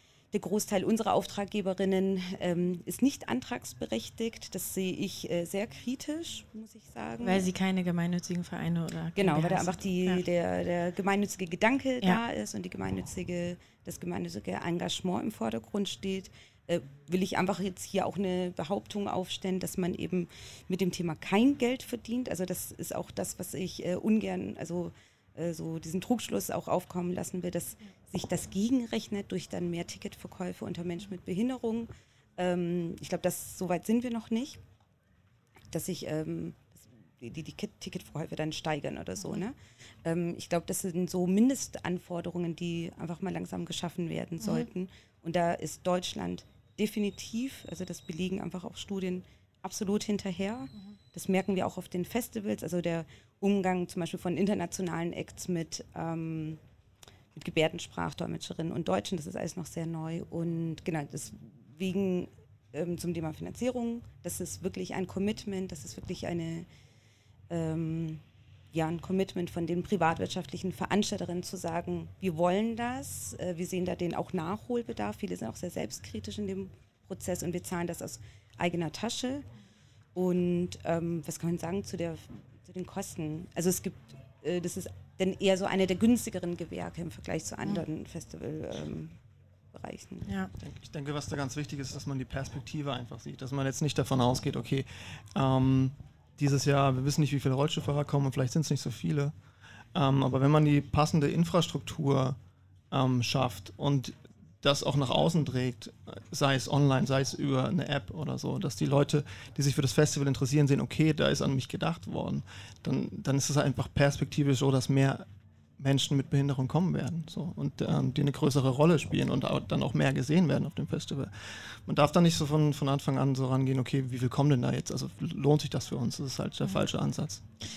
der Großteil unserer Auftraggeberinnen ähm, ist nicht antragsberechtigt. Das sehe ich äh, sehr kritisch, muss ich sagen. Weil sie keine gemeinnützigen Vereine oder Genau, weil da einfach die, ja. der, der gemeinnützige Gedanke ja. da ist und die gemeinnützige, das gemeinnützige Engagement im Vordergrund steht. Äh, will ich einfach jetzt hier auch eine Behauptung aufstellen, dass man eben mit dem Thema kein Geld verdient. Also das ist auch das, was ich äh, ungern, also äh, so diesen Trugschluss auch aufkommen lassen will, dass sich das gegenrechnet durch dann mehr Ticketverkäufe unter Menschen mit Behinderung. Ähm, ich glaube, so weit sind wir noch nicht, dass sich ähm, die, die Ticketverkäufe dann steigern oder so. Ne? Ähm, ich glaube, das sind so Mindestanforderungen, die einfach mal langsam geschaffen werden mhm. sollten. Und da ist Deutschland definitiv, also das belegen einfach auch Studien, absolut hinterher. Mhm. Das merken wir auch auf den Festivals, also der Umgang zum Beispiel von internationalen Acts mit, ähm, mit Gebärdensprachdolmetscherinnen und Deutschen, das ist alles noch sehr neu. Und genau, deswegen ähm, zum Thema Finanzierung, das ist wirklich ein Commitment, das ist wirklich eine, ähm, ja, ein Commitment von den privatwirtschaftlichen Veranstalterinnen zu sagen, wir wollen das, äh, wir sehen da den auch Nachholbedarf. Viele sind auch sehr selbstkritisch in dem Prozess und wir zahlen das aus eigener Tasche. Und ähm, was kann man sagen zu, der, zu den Kosten? Also es gibt, äh, das ist dann eher so eine der günstigeren Gewerke im Vergleich zu anderen mhm. Festivalbereichen. Ähm, ja. Ich denke, was da ganz wichtig ist, ist, dass man die Perspektive einfach sieht, dass man jetzt nicht davon ausgeht, okay, ähm, dieses Jahr, wir wissen nicht, wie viele Rollstuhlfahrer kommen und vielleicht sind es nicht so viele. Ähm, aber wenn man die passende Infrastruktur ähm, schafft und das auch nach außen trägt, sei es online, sei es über eine App oder so, dass die Leute, die sich für das Festival interessieren, sehen, okay, da ist an mich gedacht worden, dann, dann ist es einfach perspektivisch so, dass mehr Menschen mit Behinderung kommen werden so, und ähm, die eine größere Rolle spielen und auch, dann auch mehr gesehen werden auf dem Festival. Man darf da nicht so von, von Anfang an so rangehen, okay, wie viel kommen denn da jetzt? Also lohnt sich das für uns? Das ist halt der mhm. falsche Ansatz.